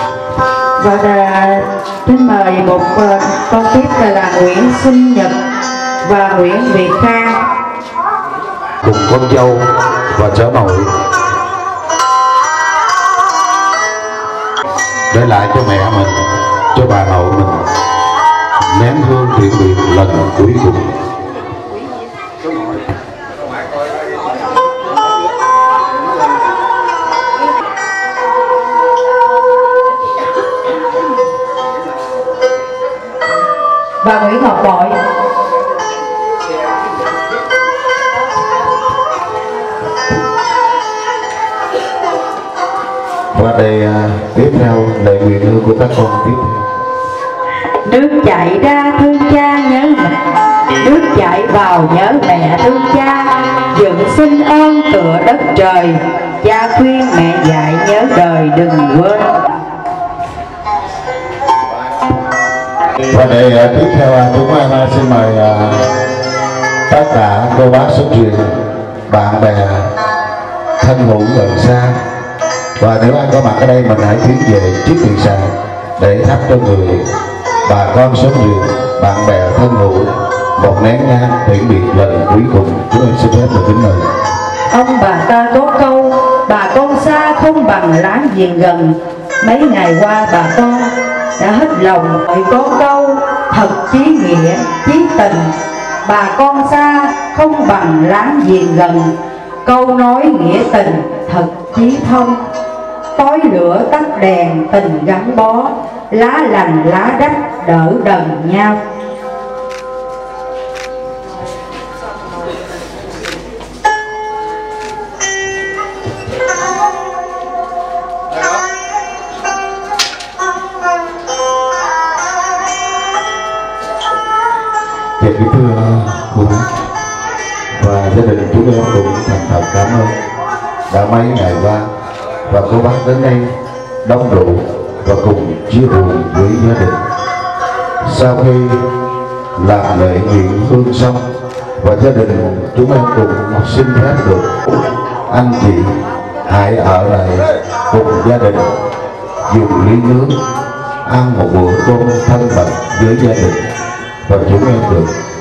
Và là kính mời một ờ, con tiếp là, là Nguyễn Sinh Nhật và Nguyễn Việt Khang. Cùng con dâu và cháu nội để lại cho mẹ mình, cho bà nội mình nén hương thiện nguyện lần cuối cùng. Và Nguyễn Ngọc Bò tiếp theo lễ nguyện hương của các con tiếp theo. Nước chảy ra thương cha nhớ mẹ Nước chảy vào nhớ mẹ thương cha. Dựng sinh ơn tựa đất trời Cha khuyên mẹ dạy nhớ đời đừng quên. Và đây à, tiếp theo à, chúng em à, xin mời tất cả cô bác xuất truyền bạn bè thân hữu gần xa và nếu ai có mặt ở đây mình hãy tiến về chiếc tiền sàn để thắp cho người bà con sống duyên bạn bè thân hữu một nén nhang tiễn biệt lần cuối cùng. Chúng em xin phép được kính mời. Ông bà ta có câu Bà con xa không bằng láng giềng gần. Mấy ngày qua bà con đã hết lòng hỏi có câu Thật chí nghĩa, chí tình. Bà con xa không bằng láng giềng gần. Câu nói nghĩa tình thật chí thông khói lửa tắt đèn tình gắn bó Lá lành lá đách đỡ đần nhau. Cô bác đến đây đông đủ và cùng chia buồn với gia đình. Sau khi làm lễ nguyện hương xong và gia đình chúng em cùng xin phép được, anh chị hãy ở lại cùng gia đình, dùng ly nước ăn một bữa cơm thân mật với gia đình và chúng em được